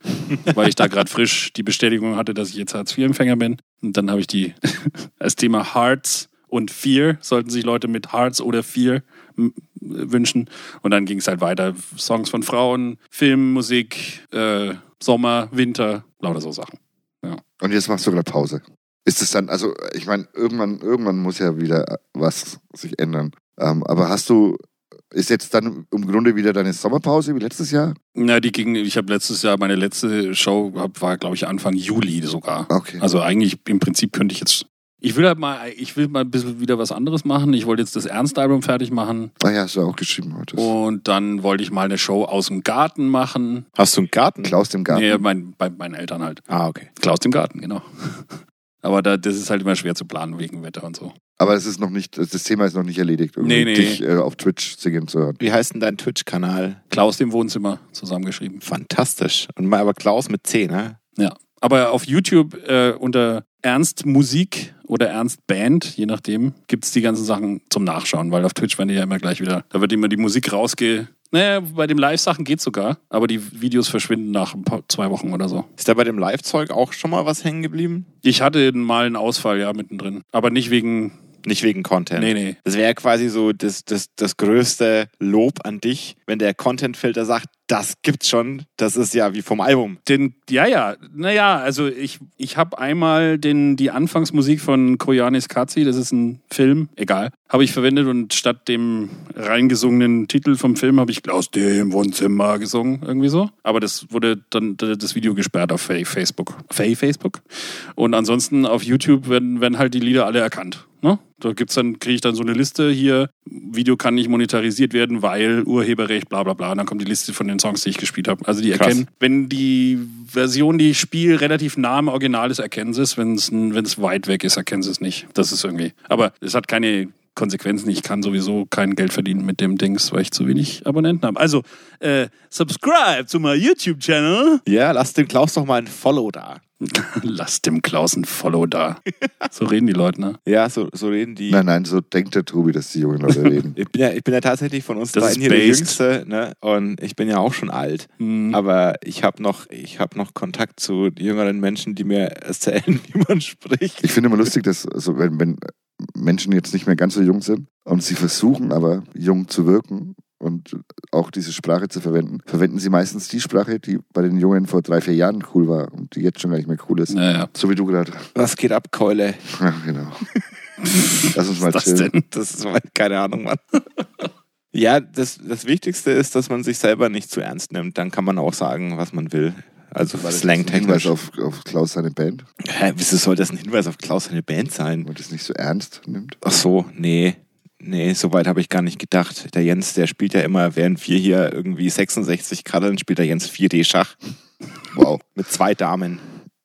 weil ich da gerade frisch die Bestätigung hatte, dass ich jetzt Hartz IV-Empfänger bin. Und dann habe ich die als Thema Hearts und Fear, sollten sich Leute mit Hearts oder Fear m- wünschen. Und dann ging es halt weiter. Songs von Frauen, Film, Musik, äh, Sommer, Winter, lauter so Sachen. Und jetzt machst du gerade Pause. Ist es dann, also ich meine, irgendwann, irgendwann muss ja wieder äh, was sich ändern. Ähm, aber hast du, ist jetzt dann im Grunde wieder deine Sommerpause wie letztes Jahr? Na, die ging, ich habe letztes Jahr, meine letzte Show hab, war, glaube ich, Anfang Juli sogar. Okay. Also eigentlich im Prinzip könnte ich jetzt. Ich will halt mal, ich will mal ein bisschen wieder was anderes machen. Ich wollte jetzt das Ernst-Album fertig machen ah ja, hast du auch geschrieben heute. und dann wollte ich mal eine Show aus dem Garten machen. Hast du einen Garten? Klaus dem Garten. Nee, mein, bei meinen Eltern halt. Ah, okay. Klaus dem Garten, genau. Aber da, das ist halt immer schwer zu planen wegen Wetter und so. Aber es ist noch nicht, das Thema ist noch nicht erledigt, irgendwie Nee, nee. dich äh, auf Twitch singen zu hören. Wie heißt denn dein Twitch-Kanal? Klaus dem Wohnzimmer zusammengeschrieben. Fantastisch. Und mal aber Klaus mit 10, ne? Ja. Aber auf YouTube äh, unter Ernst Musik oder Ernst Band, je nachdem, gibt's die ganzen Sachen zum Nachschauen, weil auf Twitch werden die ja immer gleich wieder, da wird immer die Musik rausge. Naja, bei den Live-Sachen geht's sogar, aber die Videos verschwinden nach ein paar, zwei Wochen oder so. Ist da bei dem Live-Zeug auch schon mal was hängen geblieben? Ich hatte mal einen Ausfall, ja, mittendrin. Aber nicht wegen. Nicht wegen Content. Nee, nee. Das wäre quasi so das, das, das größte Lob an dich, wenn der Content-Filter sagt, das gibt's schon, das ist ja wie vom Album. Den, ja, ja, naja, also ich, ich habe einmal den, die Anfangsmusik von Koyanis Katsi, das ist ein Film, egal, habe ich verwendet und statt dem reingesungenen Titel vom Film habe ich aus dem Wohnzimmer gesungen, irgendwie so. Aber das wurde dann das Video gesperrt auf Fa- Facebook. Fa- Facebook? Und ansonsten auf YouTube werden, werden halt die Lieder alle erkannt. Ne? Da gibt's dann, kriege ich dann so eine Liste hier, Video kann nicht monetarisiert werden, weil Urheberrecht, bla bla bla. Und dann kommt die Liste von den Songs, die ich gespielt habe. Also die Krass. erkennen, wenn die Version, die ich spiele, relativ nah am Original ist, erkennen sie es. Wenn es n- wenn es weit weg ist, erkennen sie es nicht. Das ist irgendwie. Aber es hat keine Konsequenzen. Ich kann sowieso kein Geld verdienen mit dem Dings, weil ich zu wenig Abonnenten habe. Also, äh, subscribe zu meinem YouTube-Channel. Ja, lass den Klaus doch mal ein Follow da. Lass dem Klaus ein Follow da. So reden die Leute, ne? Ja, so, so reden die. Nein, nein, so denkt der Tobi, dass die jungen Leute reden. Ich bin, ja, ich bin ja tatsächlich von uns Das beiden hier ist der based. Jüngste, ne? Und ich bin ja auch schon alt. Hm. Mhm. Aber ich habe noch, ich hab noch Kontakt zu jüngeren Menschen, die mir erzählen, wie man spricht. Ich finde immer lustig, dass also wenn, wenn Menschen jetzt nicht mehr ganz so jung sind und sie versuchen aber jung zu wirken und auch diese Sprache zu verwenden, verwenden sie meistens die Sprache, die bei den Jungen vor drei, vier Jahren cool war und die jetzt schon gar nicht mehr cool ist. Naja. So wie du gerade. Was geht ab, Keule? Ja, genau. Lass uns mal Was chillen. denn? Das ist mein- keine Ahnung, Mann. Ja, das, das Wichtigste ist, dass man sich selber nicht zu ernst nimmt. Dann kann man auch sagen, was man will. Also War das ein halt Hinweis slangtechnisch. auf, auf Klaus seine Band, Hä, wieso soll das ein Hinweis auf Klaus seine Band sein? und das nicht so ernst nimmt. Ach so, nee. Nee, so weit habe ich gar nicht gedacht. Der Jens, der spielt ja immer, während wir hier irgendwie 66 Kaddeln, spielt der Jens 4D Schach. Wow. Mit zwei Damen.